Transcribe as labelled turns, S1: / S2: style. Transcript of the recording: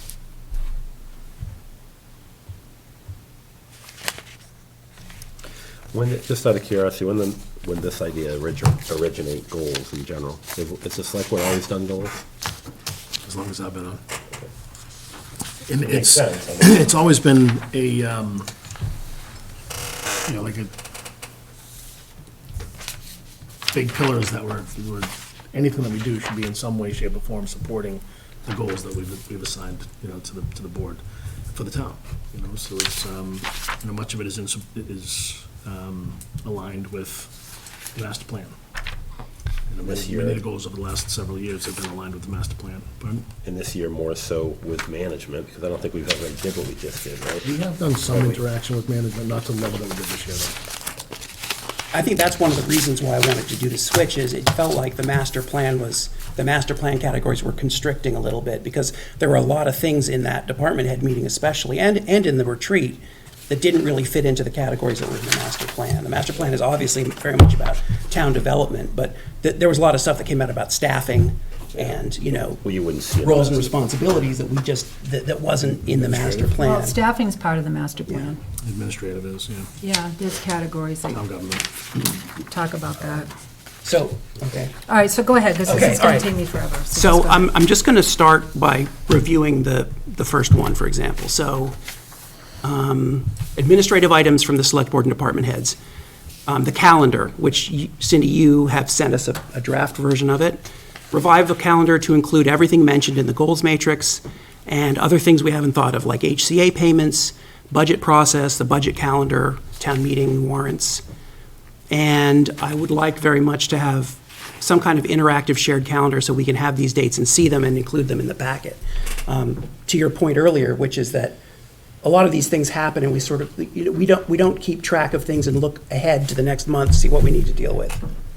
S1: When, it- just out of curiosity, when the, when this idea origi- originate goals in general, is this like what always done goals?
S2: as long as I've been on. And
S1: makes
S2: it's,
S1: sense, I mean.
S2: it's always been a, um, you know, like a, big pillars that were, were, anything that we do should be in some way, shape, or form supporting the goals that we've, we've assigned, you know, to the, to the board for the town, you know, so it's, um, you know, much of it is in, sup- is, um, aligned with the master plan. You know,
S1: This
S2: many- Many
S1: year-
S2: of the goals over the last several years have been aligned with the master plan, Pardon?
S1: And this year more so with management, because I don't think we've ever did what we just did, right?
S2: We have done some interaction with management, not to the level that we did this year, though.
S3: I think that's one of the reasons why I wanted to do the switch is it felt like the master plan was, the master plan categories were constricting a little bit because there were a lot of things in that department head meeting especially, and, and in the retreat, that didn't really fit into the categories that were in the master plan. The master plan is obviously very much about town development, but th- there was a lot of stuff that came out about staffing and, you know,
S1: Well, you wouldn't see it.
S3: roles and responsibilities that we just, that, that wasn't in the master plan.
S4: Well, staffing's part of the master plan.
S2: Administrative is, yeah,
S4: Yeah, there's categories
S2: town
S4: that
S2: government.
S4: talk about that.
S3: So, okay.
S4: All right, so go ahead, this is,
S3: Okay,
S4: it's gonna
S3: all right.
S4: take me forever. just
S3: So
S4: go
S3: I'm,
S4: ahead.
S3: I'm just going to start by reviewing the, the first one, for example. So um, administrative items from the select board and department heads. Um, The calendar, which you- Cindy, you have sent us a a draft version of it. Revive the calendar to include everything mentioned in the goals matrix and other things we haven't thought of, like HCA payments, budget process, the budget calendar, town meeting warrants. And I would like very much to have some kind of interactive shared calendar so we can have these dates and see them and include them in the packet. Um, To your point earlier, which is that a lot of these things happen and we sort of, you know, we don't, we don't keep track of things and look ahead to the next month, see what we need to deal with.